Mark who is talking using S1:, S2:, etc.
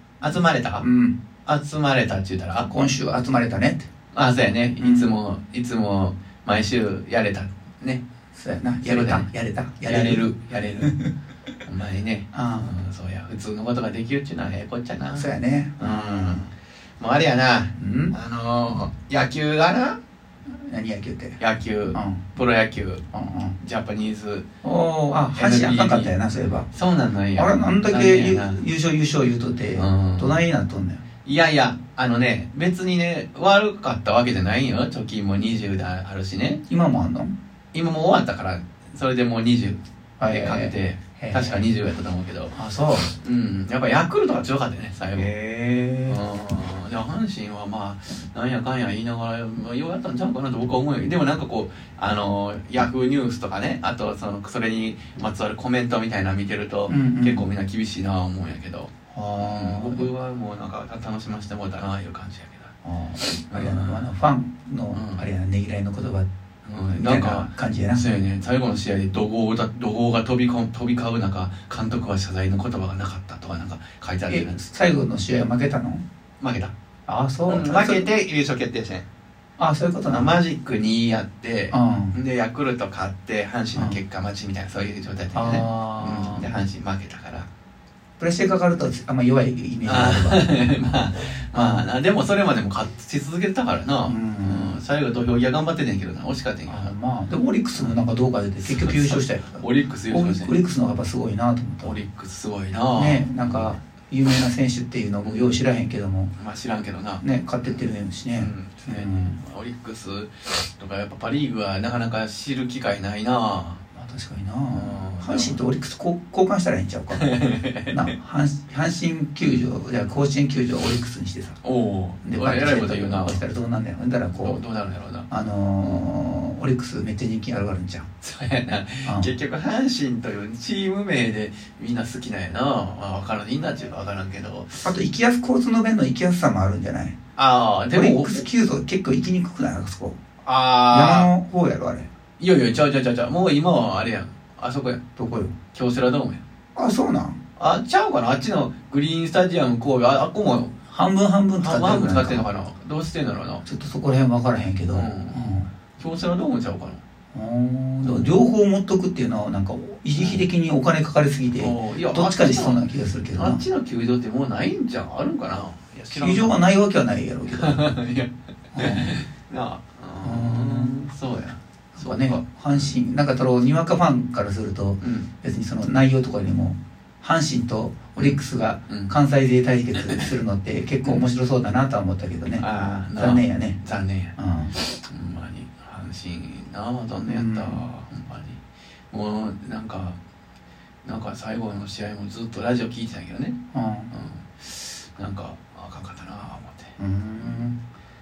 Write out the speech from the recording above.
S1: 集まれたか
S2: うん。
S1: 集まれたって言ったらあこ
S2: 今週集まれたねって。
S1: あそうやね
S2: うん
S1: いつもいつも毎週やれたね
S2: そうやな。
S1: そ
S2: や
S1: う
S2: れ
S1: だ
S2: た
S1: ね。
S2: やれた。
S1: やれ。るやれる お前ね
S2: あ
S1: うんそうや普通のことができるっていうのはええこっちゃ
S2: あ、
S1: な
S2: そうやね。
S1: うんもうあれやな
S2: うん
S1: あのー野球がな
S2: 何野球って。
S1: 野球
S2: うん。うんうん。
S1: プロ野球ジャパニーズ
S2: おー、あ、箸あかんかったやな、そういえば。
S1: そうなんなんや
S2: あれ、なんだけ
S1: 残念
S2: 優
S1: やな
S2: 優勝優勝言うとって、
S1: うん
S2: どないなっとんねん。
S1: いやいやあのね別にね悪かったわけじゃないんよ貯金も20であるしね
S2: 今もあんの
S1: 今もう終わったからそれでもう20
S2: はい
S1: でかけて
S2: へー
S1: 確か20やったと思うけど
S2: あ、そう。
S1: うんやっぱヤクルトが強かったね最後
S2: へー
S1: うんで阪神はまあなんやかんや言いながら、まあ、ようやったんちゃうかなと僕は思うよでもなんかこうあのヤフーニュースとかねあとそのそれにまつわるコメントみたいなの見てると、
S2: うんうん
S1: 結構みんな厳しいなあ思うんやけど、
S2: あー
S1: 僕はもうなんか楽しませてもらったなあいう感じや
S2: ああれやな、あのファンの
S1: う、ん
S2: あれやな、ねぎらいの言葉、
S1: けど、うん、
S2: みた
S1: ないんか
S2: な感じやな。
S1: そうやね最後の試合で怒号だ怒号が飛びこ飛び交う中監督は謝罪の言葉がなかったとかなんか書いてある
S2: え
S1: んです
S2: 最後の試合負けたの
S1: 負けた、
S2: あそ
S1: うん負けて優勝決定戦
S2: あそういうことな
S1: マジック2やって
S2: うん
S1: でヤクルト勝って阪神の結果待ちみたいなそういう状態だったよね、
S2: あ
S1: うん、で
S2: ー
S1: 阪神負けたから
S2: プレッシャーかかるとあんま弱いイメージがあ
S1: あ
S2: れば
S1: ー まあまあなでもそれまでも勝ち続けてたからな、
S2: うん
S1: うん最後土俵際頑張ってんねんけどな惜しかったんやけど
S2: あ
S1: な
S2: まあでもオリックスもなんかどうか出て結局優勝したよ
S1: オリックス優勝して
S2: オリックスの方がやっぱすごいなと思
S1: オ
S2: っ
S1: リックスすごいな
S2: たねなんか有名な選手っていうのもよう知らへんけども
S1: まあ知らんけどな、
S2: ね勝ってってるんし
S1: う
S2: ね
S1: んですね
S2: うん
S1: オリックスとかやっぱパ・リーグはなかなか知る機会ないな
S2: まあ確かになん阪神とオリックス交交換したらいいんちゃう かな阪阪神球場じゃあ甲子園球場をオリックスにしてさ
S1: おおえ
S2: で
S1: らいこと言うな
S2: バッテリーし
S1: ど
S2: たらどうなんだよだからこ
S1: う
S2: う
S1: どうなるんだろうな
S2: あのー、オリックスめっちゃ人気あるあるんじゃん、
S1: そうやな
S2: うん
S1: 結局阪神というチーム名でみんな好きなんやな、まあ、分からんいいなっちゅうか分からんけど
S2: あと行きやす交通の便の行きやすさもあるんじゃない
S1: ああで
S2: オリッ
S1: も
S2: クス球場結構行きにくくないあそこ山
S1: ああ
S2: の方やろあれ
S1: いやいやちゃうちゃうちゃうちゃうもう今はあれやんあそこやん
S2: どこよ
S1: 京セラドームやん
S2: あそうなん
S1: あちゃうかなあっちのグリーンスタジアム神戸ああっこも
S2: 半分半分使って
S1: 半分使って
S2: る
S1: んの
S2: か
S1: かなどうしてんだろうな
S2: ちょっとそこら辺分からへんけど
S1: う
S2: うんん、
S1: 京セラドームちゃうかな
S2: うんだから両方持っとくっていうのはなんか維持費的にお金かかりすぎて
S1: おーいや
S2: どっちかにしそうな気がするけど
S1: あ
S2: な
S1: っちの球場ってもうないんじゃんあるんかないや知らん
S2: 球場がないわけはないやろうけど、うん、なん
S1: いやなあうんそうや
S2: かね阪神なんかそのにわかファンからすると
S1: うん
S2: 別にその内容とかよりも阪神とオリックスが
S1: うん
S2: 関西勢対決するのって結構面白そうだなとは思ったけどね
S1: ああなあ
S2: 残念やね
S1: 残念や
S2: うん
S1: ほんまに阪神なあ残念やったわほんまにもうなんかなんか最後の試合もずっとラジオ聞いてたんやけどねうんなんかあかんかったなあ思って
S2: うんうん